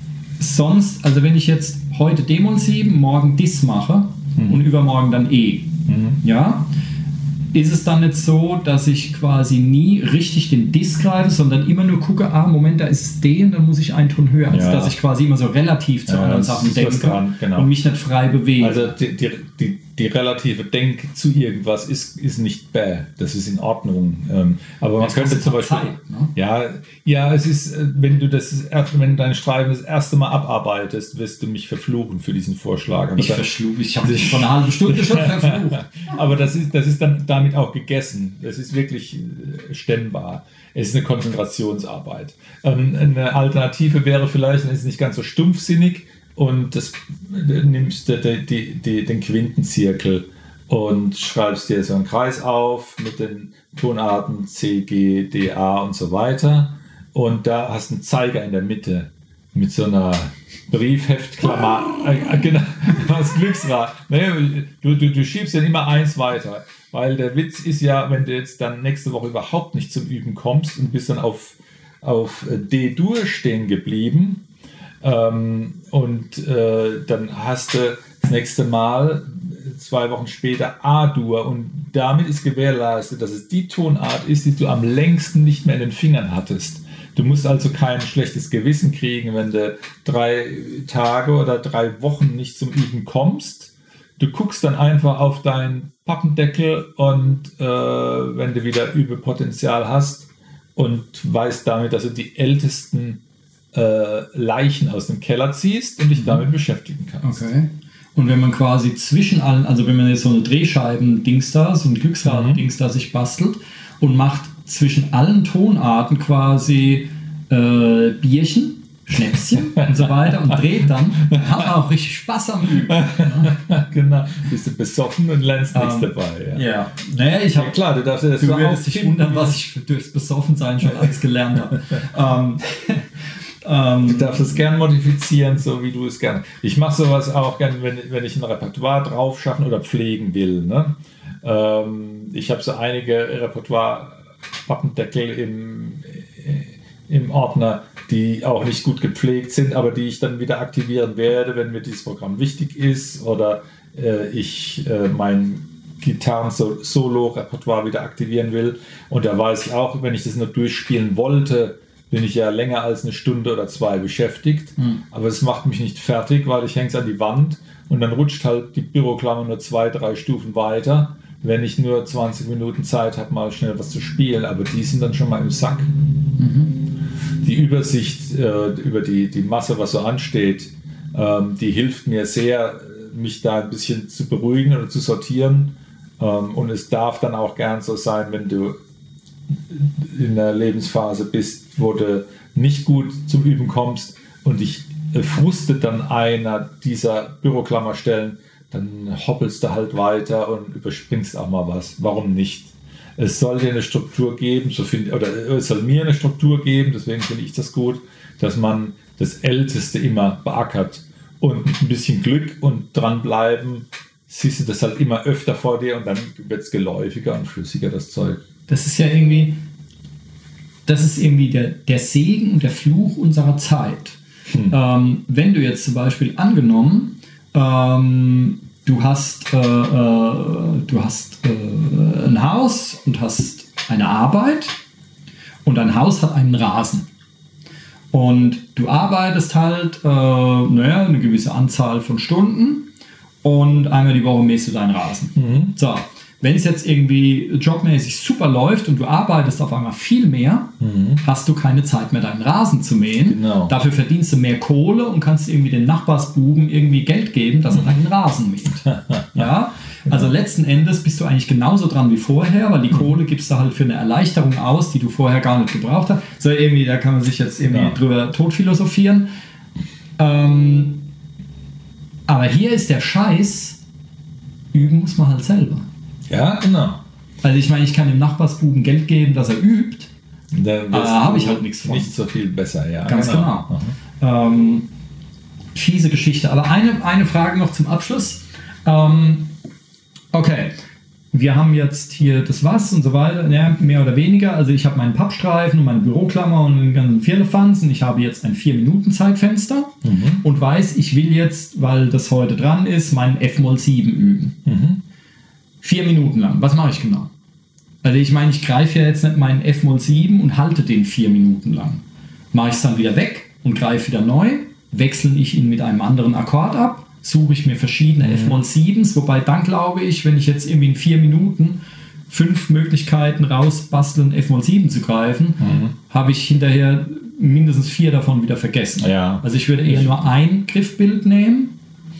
sonst, also wenn ich jetzt heute Dämon 7, morgen Dis mache mhm. und übermorgen dann E, mhm. ja, ist es dann nicht so, dass ich quasi nie richtig den Disk greife, sondern immer nur gucke, ah, Moment, da ist es D und dann muss ich einen Ton höher, als ja. dass ich quasi immer so relativ zu ja, anderen Sachen denke dran, genau. und mich nicht frei bewege. Also die, die, die, die relative Denk zu irgendwas ist, ist nicht bäh, das ist in Ordnung. Ähm, aber man das könnte zum Beispiel. Zeit, ne? ja, ja, es ist, äh, wenn du das wenn dein Schreiben das erste Mal abarbeitest, wirst du mich verfluchen für diesen Vorschlag. Aber ich verschluge, ich habe dich vor einer halben Stunde schon verflucht. aber das ist, das ist dann damit auch gegessen. Das ist wirklich äh, stemmbar. Es ist eine Konzentrationsarbeit. Ähm, eine Alternative wäre vielleicht, dann ist es nicht ganz so stumpfsinnig, und das nimmst du die, die, die, den Quintenzirkel und schreibst dir so einen Kreis auf mit den Tonarten C, G, D, A und so weiter. Und da hast du einen Zeiger in der Mitte mit so einer Briefheftklammer. Äh, genau, das Glücksrad. Ne, du, du, du schiebst ja immer eins weiter. Weil der Witz ist ja, wenn du jetzt dann nächste Woche überhaupt nicht zum Üben kommst und bist dann auf, auf D-Dur stehen geblieben, ähm, und äh, dann hast du das nächste Mal zwei Wochen später A-Dur und damit ist gewährleistet, dass es die Tonart ist, die du am längsten nicht mehr in den Fingern hattest. Du musst also kein schlechtes Gewissen kriegen, wenn du drei Tage oder drei Wochen nicht zum Üben kommst. Du guckst dann einfach auf deinen Pappendeckel und äh, wenn du wieder Übepotenzial hast und weißt damit, dass du die ältesten äh, Leichen aus dem Keller ziehst und dich mhm. damit beschäftigen kannst. Okay. Und wenn man quasi zwischen allen, also wenn man jetzt so eine Drehscheiben-Dings da, so ein Glücksrad-Dings da sich bastelt und macht zwischen allen Tonarten quasi äh, Bierchen, Schnäpschen und so weiter und dreht dann, dann hat man auch richtig Spaß am Üben. Ja. genau. Bist du besoffen und lernst nichts um, ähm, dabei. Ja, ja. Naja, ich habe. Ja, klar, du darfst ja das Du wirst dich wundern, was ich durchs Besoffensein schon alles gelernt habe. um, ähm, du darfst es gern modifizieren, so wie du es gerne. Ich mache sowas auch gern, wenn, wenn ich ein Repertoire drauf schaffen oder pflegen will. Ne? Ähm, ich habe so einige Repertoire-Pappendeckel im, im Ordner, die auch nicht gut gepflegt sind, aber die ich dann wieder aktivieren werde, wenn mir dieses Programm wichtig ist oder äh, ich äh, mein Gitarren-Solo-Repertoire wieder aktivieren will. Und da weiß ich auch, wenn ich das nur durchspielen wollte, bin ich ja länger als eine Stunde oder zwei beschäftigt. Mhm. Aber es macht mich nicht fertig, weil ich hänge es an die Wand und dann rutscht halt die Büroklammer nur zwei, drei Stufen weiter, wenn ich nur 20 Minuten Zeit habe, mal schnell was zu spielen. Aber die sind dann schon mal im Sack. Mhm. Die Übersicht äh, über die, die Masse, was so ansteht, ähm, die hilft mir sehr, mich da ein bisschen zu beruhigen oder zu sortieren. Ähm, und es darf dann auch gern so sein, wenn du in der Lebensphase bist, wo du nicht gut zum Üben kommst und dich äh, frustet dann einer dieser Büroklammerstellen, dann hoppelst du halt weiter und überspringst auch mal was. Warum nicht? Es soll dir eine Struktur geben, so find, oder es soll mir eine Struktur geben, deswegen finde ich das gut, dass man das Älteste immer beackert und ein bisschen Glück und dranbleiben, siehst du das halt immer öfter vor dir und dann wird es geläufiger und flüssiger, das Zeug. Das ist ja irgendwie, das ist irgendwie der, der Segen und der Fluch unserer Zeit. Hm. Ähm, wenn du jetzt zum Beispiel angenommen, ähm, du hast, äh, äh, du hast äh, ein Haus und hast eine Arbeit und dein Haus hat einen Rasen. Und du arbeitest halt, äh, naja, eine gewisse Anzahl von Stunden und einmal die Woche mähst du deinen Rasen. Mhm. So, wenn es jetzt irgendwie jobmäßig super läuft und du arbeitest auf einmal viel mehr, mhm. hast du keine Zeit mehr, deinen Rasen zu mähen. Genau. Dafür verdienst du mehr Kohle und kannst irgendwie den Nachbarsbuben irgendwie Geld geben, dass er deinen Rasen mäht. ja? Also letzten Endes bist du eigentlich genauso dran wie vorher, weil die Kohle gibst du halt für eine Erleichterung aus, die du vorher gar nicht gebraucht hast. So irgendwie, da kann man sich jetzt irgendwie ja. drüber totphilosophieren. Ähm, aber hier ist der Scheiß, üben muss man halt selber. Ja, genau. Also ich meine, ich kann dem Nachbarsbuben Geld geben, dass er übt. Da habe ich halt nichts von. Nicht so viel besser, ja. Ganz genau. genau. Ähm, fiese Geschichte. Aber eine, eine Frage noch zum Abschluss. Ähm, okay, wir haben jetzt hier das Was und so weiter, ja, mehr oder weniger. Also ich habe meinen Pappstreifen und meine Büroklammer und den ganzen Firlefanzen. Ich habe jetzt ein 4-Minuten-Zeitfenster mhm. und weiß, ich will jetzt, weil das heute dran ist, meinen F-Moll 7 üben. Mhm. Vier Minuten lang. Was mache ich genau? Also ich meine, ich greife ja jetzt nicht meinen F-Moll 7 und halte den vier Minuten lang. Mache ich es dann wieder weg und greife wieder neu, wechsle ich ihn mit einem anderen Akkord ab suche ich mir verschiedene mhm. F-Moll 7s, wobei dann glaube ich, wenn ich jetzt irgendwie in vier Minuten fünf Möglichkeiten rausbasteln, F-Moll 7 zu greifen, mhm. habe ich hinterher mindestens vier davon wieder vergessen. Ja. Also ich würde eher nur ein Griffbild nehmen,